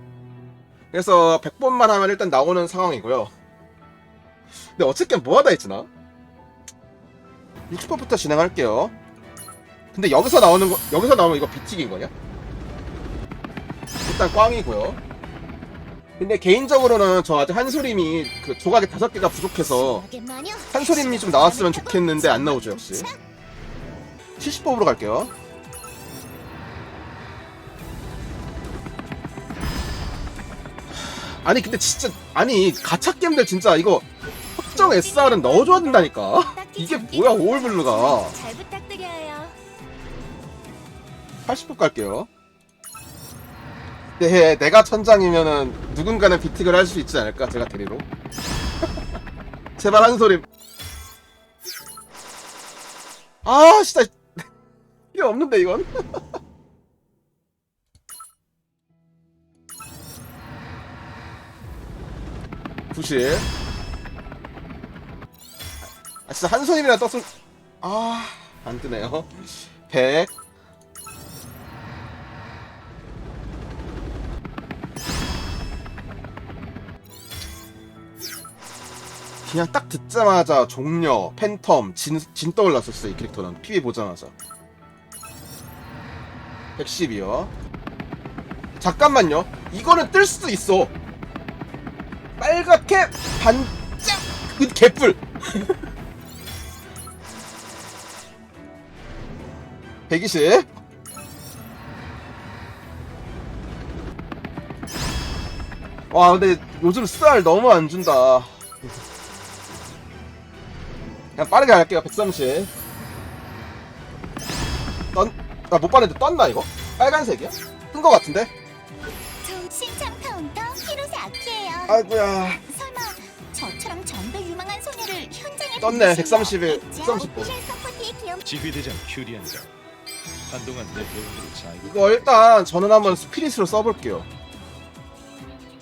그래서 100번만 하면 일단 나오는 상황이고요. 근데 어체게임 뭐 하다 했지 나? 60번부터 진행할게요. 근데 여기서 나오는 거 여기서 나오면 이거 비틱인 거냐? 일단 꽝이고요. 근데 개인적으로는 저 아직 한소림이 그 조각이 다섯 개가 부족해서 한소림이 좀 나왔으면 좋겠는데 안 나오죠 역시 70법으로 갈게요. 아니 근데 진짜 아니 가챠 게임들 진짜 이거 확정 SR은 넣어줘야 된다니까? 이게 뭐야 부탁드려요. 80법 갈게요. 네 내가 천장이면은 누군가는 비틱을 할 수 있지 않을까 제가 대리로 제발 한소림 아 진짜 없는데 이건? 구십. 아 진짜 한 손이나 떴으면 아안 뜨네요. 100 그냥 딱 듣자마자 종려, 팬텀, 진, 진 떠올랐었어 이 캐릭터는. PV 보자마자 110이요. 잠깐만요. 이거는 뜰 수도 있어. 빨갛게 반짝! 그 개뿔! 120 와 근데 요즘 쌀 너무 안 준다. 그냥 빠르게 갈게요 130 떤.. 나 못 봤는데 떴나 이거? 빨간색이야? 뜬 거 같은데? 저 신참 카운터 히로세 아키예요. 아이고야 설마 저처럼 전도 유망한 소녀를 현장에 떴네, 보내신 거 131, 있죠? 139. 오피셜 서포트의 기염 지휘대장 큐리안이다. 한동안 내 배우들을 잘 이거 일단 저는 한번 스피릿으로 써볼게요